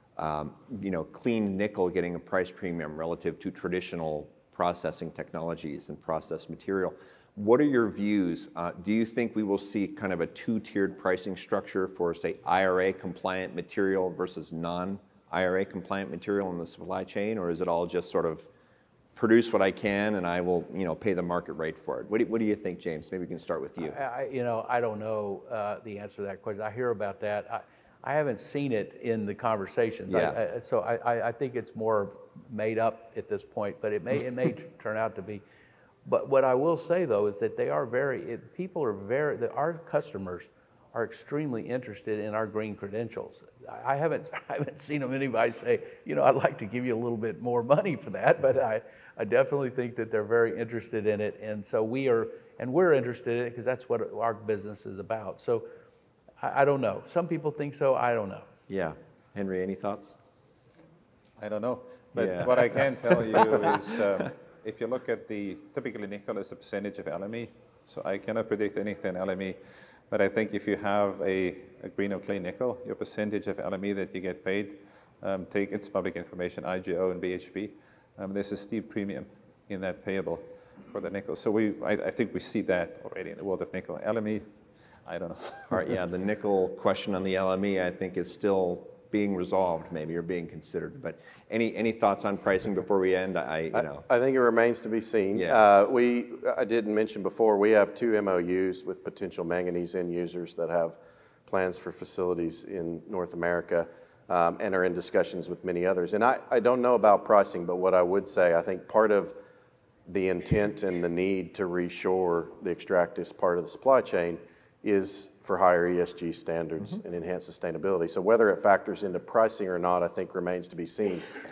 um, you know, clean nickel getting a price premium relative to traditional processing technologies and processed material. What are your views? Uh, Do you think we will see kind of a two-tiered pricing structure for, say, IRA-compliant material versus non-IRA compliant material in the supply chain? Or is it all just sort of produce what I can, and I will, you know, pay the market rate for it. What do, what do you think, James? Maybe we can start with you. I, I- you know, I don't know uh, the answer to that question. I hear about that. I, I haven't seen it in the conversations. Yeah. I- So I, I- I think it's more made up at this point, but it may, it may turn out to be. But what I will say, though, is that they are very, it- people are very, that our customers are extremely interested in our green credentials. I I haven't, I haven't seen them anybody say, you know, I'd like to give you a little bit more money for that, but I, I definitely think that they're very interested in it. And so we are, and we're interested in it because that's what our business is about. So I, I don't know. Some people think so, I don't know. Yeah. Henry, any thoughts? I don't know. But Yeah. what I can tell you is um, if you look at the typically nickel is a percentage of LME. So I cannot predict anything LME. But I think if you have a, a green or clean nickel, your percentage of LME that you get paid, um, take it's public information, IGO and BHP, um, there's a steep premium in that payable for the nickel. So we, I, I think we see that already in the world of nickel. LME, I don't know. All right, yeah, the nickel question on the LME, I think, is still being resolved, maybe, or being considered. But any, any thoughts on pricing before we end? I, you know, I think it remains to be seen. Yeah. Uh, We, I didn't mention before, we have two MOUs with potential manganese end users that have plans for facilities in North America um, and are in discussions with many others. And I, I don't know about pricing, but what I would say, I think part of the intent and the need to reshore the extractives part of the supply chain is for higher ESG standards and enhanced sustainability. So whether it factors into pricing or not, I think remains to be seen.